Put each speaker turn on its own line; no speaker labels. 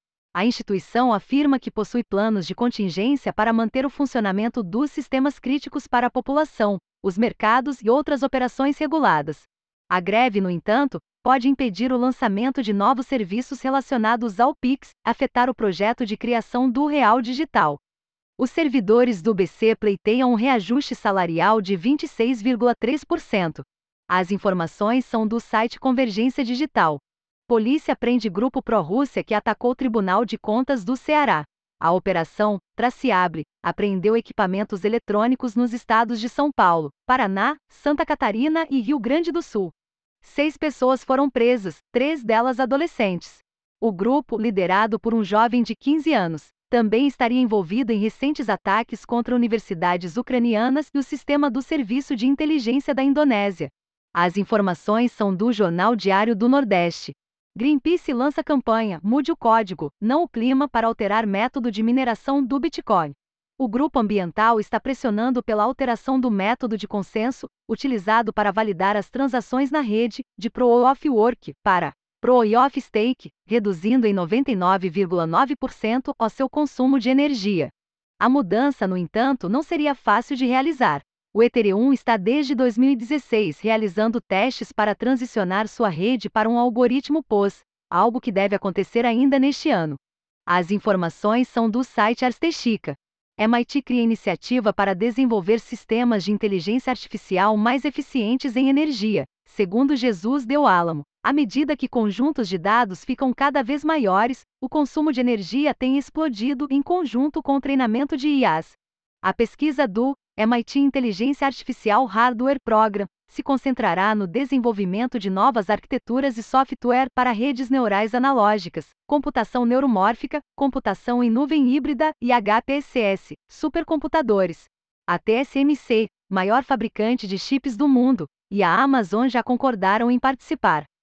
A instituição afirma que possui planos de contingência para manter o funcionamento dos sistemas críticos para a população, os mercados e outras operações reguladas. A greve, no entanto, pode impedir o lançamento de novos serviços relacionados ao Pix, afetar o projeto de criação do Real Digital. Os servidores do BC pleiteiam um reajuste salarial de 26,3%. As informações são do site Convergência Digital. Polícia prende grupo pró-Rússia que atacou o Tribunal de Contas do Ceará. A operação Traciable apreendeu equipamentos eletrônicos nos estados de São Paulo, Paraná, Santa Catarina e Rio Grande do Sul. Seis pessoas foram presas, três delas adolescentes. O grupo, liderado por um jovem de 15 anos, também estaria envolvido em recentes ataques contra universidades ucranianas e o sistema do Serviço de Inteligência da Indonésia. As informações são do Jornal Diário do Nordeste. Greenpeace lança campanha Mude o Código, não o clima para alterar método de mineração do Bitcoin. O grupo ambiental está pressionando pela alteração do método de consenso utilizado para validar as transações na rede de Proof of Work para Proof of Stake, reduzindo em 99,9% o seu consumo de energia. A mudança, no entanto, não seria fácil de realizar. O Ethereum está desde 2016 realizando testes para transicionar sua rede para um algoritmo POS, algo que deve acontecer ainda neste ano. As informações são do site Arstechica. MIT cria iniciativa para desenvolver sistemas de inteligência artificial mais eficientes em energia, segundo Jesus Deu Álamo. À medida que conjuntos de dados ficam cada vez maiores, o consumo de energia tem explodido em conjunto com o treinamento de IAs. A pesquisa do MIT Inteligência Artificial Hardware Program se concentrará no desenvolvimento de novas arquiteturas e software para redes neurais analógicas, computação neuromórfica, computação em nuvem híbrida e HPSS, supercomputadores. A TSMC, maior fabricante de chips do mundo, e a Amazon já concordaram em participar.